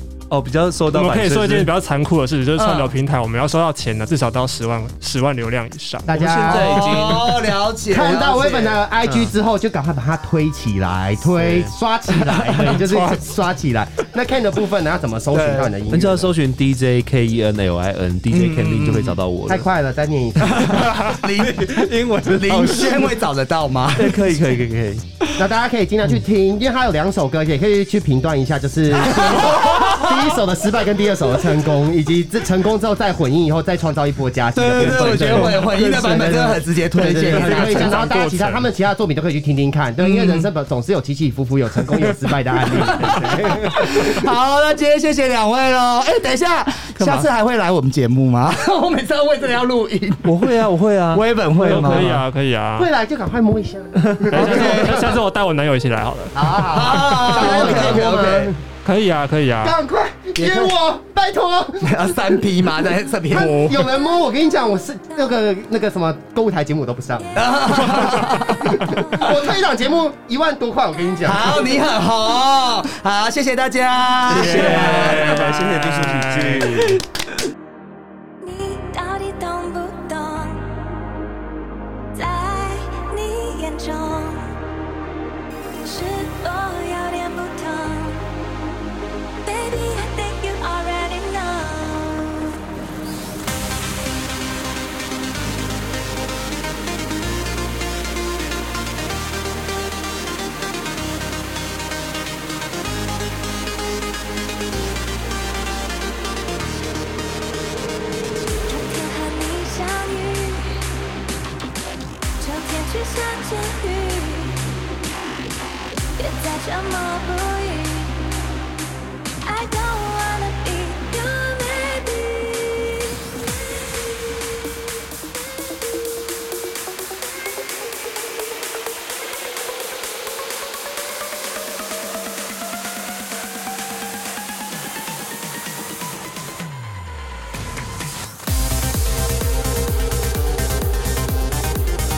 哦，比较收我到们版可税以是说不一是。件比较残酷的事，就是串流平台，我们要收到钱的，至少到十万十万流量以上。大家我们现在已经哦，了解。看了到解 w e 本的 IG 之后，就赶快把它推起来，推刷起来，对， 就是刷起来。那 Ken 的部分呢，要怎么搜寻到你的音乐那呢？就要搜寻 DJ K E N L I E N DJ Ken Lin 就会找到我太了。快了，再念一次。林英文的林轩会找得到吗？对，可以可以可以可以。那大家可以尽量去听，因为它有两首歌，也可以去评断一下，就是 第一首的失败跟第二首的成功，以及这成功之后再混音以后再创造一波佳绩的部对分。对对，我觉得混混音的版本真的很直接推荐给大可以家想。到大家其他他们其他的作品都可以去听听看，对，因为人生嗯本总是有起起伏伏，有成功有失败的案例。好，那今天谢谢两位喽。哎、等一下，下次还会来我们节目吗？ 我每次要为这个要录音，我会啊，我会啊。威本会都吗？可以。啊，可以啊。会来就赶快摸一下，哎下次我下次我带我男友一起来好了。好好好，OK OK OK，可以啊，可以啊。赶 快约我，拜托。要啊三 P 吗？ 在这边他。有人摸我，跟你讲，我是那个那个什么购物台节目我都 不上，我退一档节目一万多块，我跟你讲。 好，你很红。好，谢谢大家，谢谢，谢谢冰叔喜剧。你到底懂不懂？在你眼中，是否有点不同？Baby, I think you already know. 昨天和你相遇，就天去下着雨，别再沉默不语。I don't wanna be your baby。